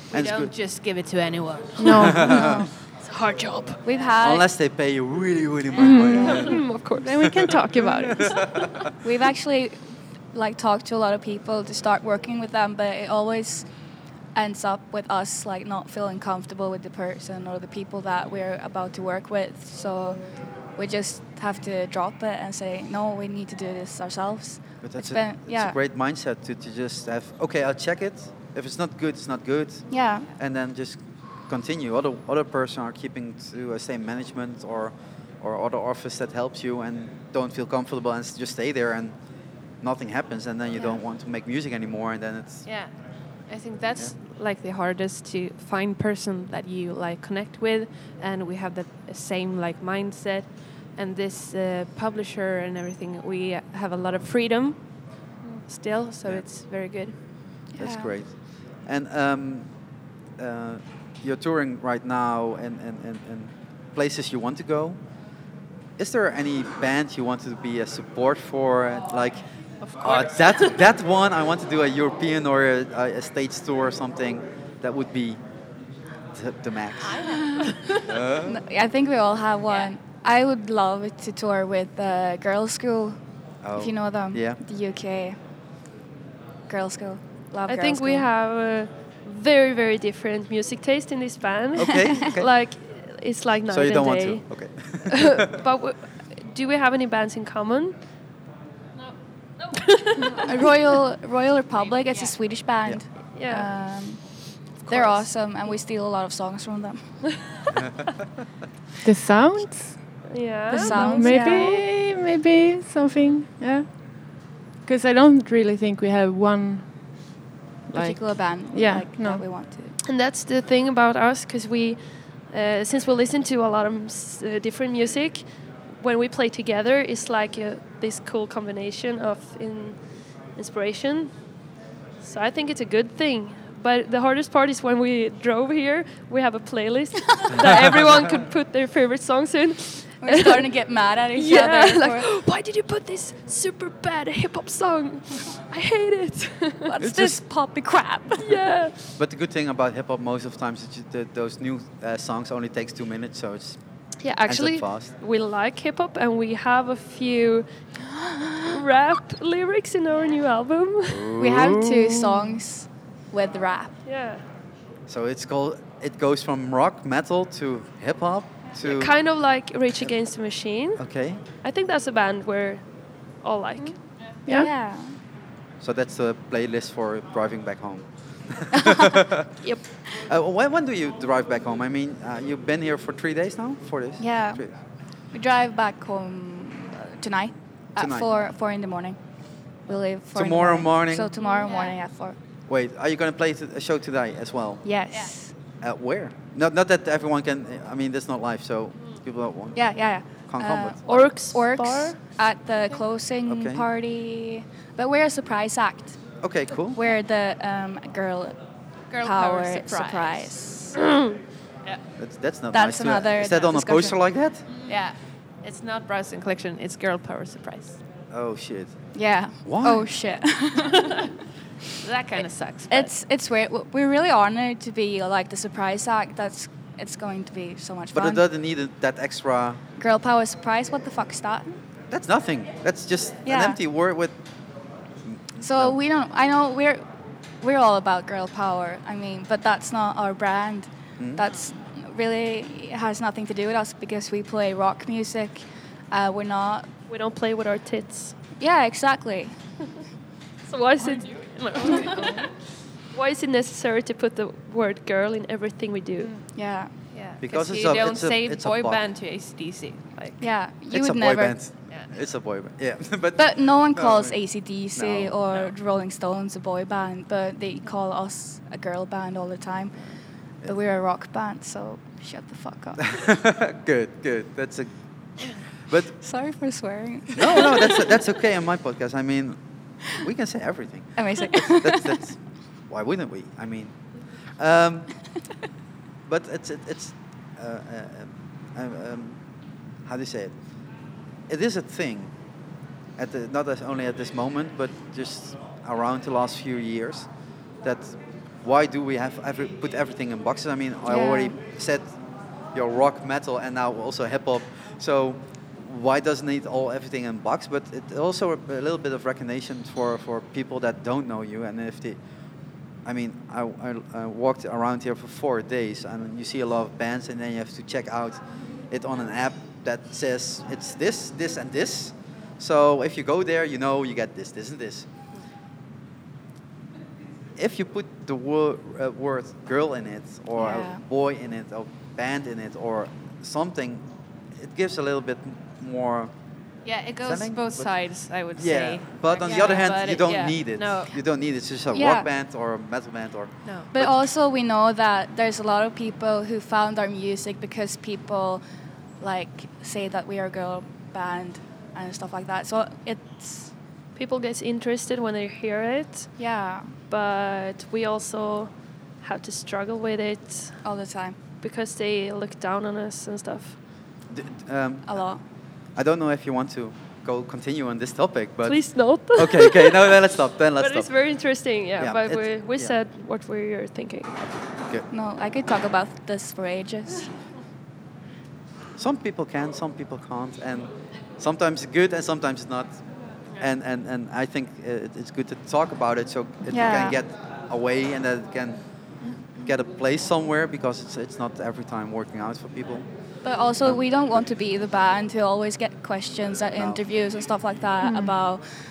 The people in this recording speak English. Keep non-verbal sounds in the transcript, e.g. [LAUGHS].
We And it's don't good. just give it to anyone. No, It's a hard job. We've had Unless they pay you really, really much. Mm, [LAUGHS] of course. Then we can talk about it. we've actually like talked to a lot of people to start working with them, but it always ends up with us like not feeling comfortable with the person or the people that we're about to work with. So we just have to drop it and say, no, we need to do this ourselves. But that's It's a, been- it's yeah, a great mindset to, to just have, okay, I'll check it. If it's not good, it's not good. yeah, And then just continue. Other, other person are keeping to the same management or, or other office that helps you and don't feel comfortable and s- just stay there and nothing happens. And then you Yeah. don't want to make music anymore. And then it's, Yeah, I think that's like the hardest to find person that you like connect with, and we have the same like mindset. And this uh, publisher and everything, we have a lot of freedom still, so Yeah. it's very good. that's Yeah. great. And um, uh, you're touring right now and, and, and, and places you want to go. Is there any band you want to be a support for? Like, Of Uh, [LAUGHS] that that one I want to do a European or a, a, a States tour or something. That would be the, the max. [LAUGHS] Uh, No, I think we all have one. I would love to tour with uh, Girls School, Oh, if you know them. Yeah. The UK. Girls School. Love I Girls think we School. have uh, very, very different music taste in this band. [LAUGHS] [LAUGHS] Okay, okay. like, it's like night so you and don't want day. to. Okay. [LAUGHS] [LAUGHS] [LAUGHS] but w- do we have any bands in common? A [LAUGHS] Royal Royal Republic. It's a Swedish band. Yeah. Um, they're course. awesome, and we steal a lot of songs from them. the sounds. yeah. the no. sounds, Maybe, maybe something. Yeah, because I don't really think we have one. Like, Particular band. yeah, like, no. that we want to. And that's the thing about us, because we, uh, since we listen to a lot of s- uh, different music, when we play together, it's like uh this cool combination of in, inspiration. So I think it's a good thing. But the hardest part is when we drove here, we have a playlist that everyone could put their favorite songs in. We're starting to get mad at each Yeah, other. [LAUGHS] like, for, why did you put this super bad hip hop song? I hate it. [LAUGHS] What's It's this poppy [LAUGHS] crap? yeah. but the good thing about hip hop, most of the times, it's ju- the, those new uh, songs only takes two minutes, so it's Yeah, actually, fast. we like hip hop and we have a few rap lyrics in our new album. we have two songs with rap. yeah. so it's called. It goes from rock metal to hip hop to [LAUGHS] Kind of like Rage Against the Machine. okay. I think that's a band we're all like. yeah, yeah. [LAUGHS] So that's the playlist for driving back home. Yep. Uh, when, when do you drive back home? I mean, uh, you've been here for three days now? Four days? Yeah. Three- We drive back home uh, tonight, Tonight. at four four in the morning. We leave four in the Tomorrow morning? So tomorrow Yeah. morning at four. Wait, are you going to play t- a show today as well? Yes. Uh, where? Not, not that everyone can, I mean, that's not live, so Mm. people don't want. Yeah, yeah, yeah. Can't come with- Orcs. Orcs Bar. at the closing Okay. party, but we're a surprise act. Okay, cool. We're the um, girl, Girl power, power, surprise. That's, that's not nice. That's to- another uh, Is that on a discussion. poster like that? Yeah. It's not browsing collection, it's girl power surprise. Oh, shit. Yeah. Why? Oh shit. [LAUGHS] That kind of sucks. but- [LAUGHS] it's it's weird. W- We're really honored to be like the surprise act. That's it's going to be so much But it fun. doesn't need a- that extra. Girl power surprise. What the fuck's that? That's nothing. That's just Yeah. an empty word with. So No. we don't. I know we're we're all about girl power. I mean, but that's not our brand. Hmm? That's really has nothing to do with us because we play rock music. Uh, we're not. We don't play with our tits. Yeah, exactly. So why is it? why is it necessary to put the word "girl" in everything we do? Yeah, Yeah, Because because it's you a- don't it's a- say it's a boy bug. band to ACDC. Like, yeah. You it's would a boy never. band. Yeah. It's a boy band. Yeah, [LAUGHS] but. But no one No, calls we- ACDC No. or the Rolling Stones a boy band, but they call us a girl band all the time. But we're a rock band, so shut the [LAUGHS] fuck up. good, good. That's a. But Sorry for swearing. no, no, that's that's okay on my podcast. I mean, we can say everything. [LAUGHS] Amazing. That's, that's why wouldn't we? I mean, um, but it's it, it's uh, uh, um, um, how do you say it? It is a thing. At the, not as only at this moment, but just around the last few years, that why do we have every, put everything in boxes? I mean, I Yeah. already said your rock, metal, and now also hip hop. So why doesn't it all everything in box? But it also a little bit of recognition for, for people that don't know you. And if they, I mean, I, I, I walked around here for four days, and you see a lot of bands, and then you have to check out it on an app that says it's this, this, and this. So if you go there, you know you get this, this, and this if you put the word, uh, word girl in it or Yeah. boy in it or band in it or something it gives a little bit m- more yeah, it goes Selling, both but- sides, I would yeah say. but on the Yeah, other hand but you don't yeah, need it No, you don't need it it's just a Yeah. rock band or a metal band or no. But also, we know that there's a lot of people who found our music because people like say that we are a girl band and stuff like that. So it's People get interested when they hear it, yeah, but we also have to struggle with it all the time, because they look down on us and stuff. D- um, a lot. i don't know if you want to go continue on this topic but Please not. okay okay no then let's stop [LAUGHS] then let's but it's stop very interesting. Yeah, Yeah, but we it's- we yeah. said what we were thinking. Okay. No, I could talk about this for ages. some people can some people can't and sometimes it's good and sometimes it's not and and and i think uh, it, it's good to talk about it so it Yeah. can get away and that it can get a place somewhere because it's it's not every time working out for people But also, we don't want to be the band who always get questions at No. interviews and stuff like that Hmm. about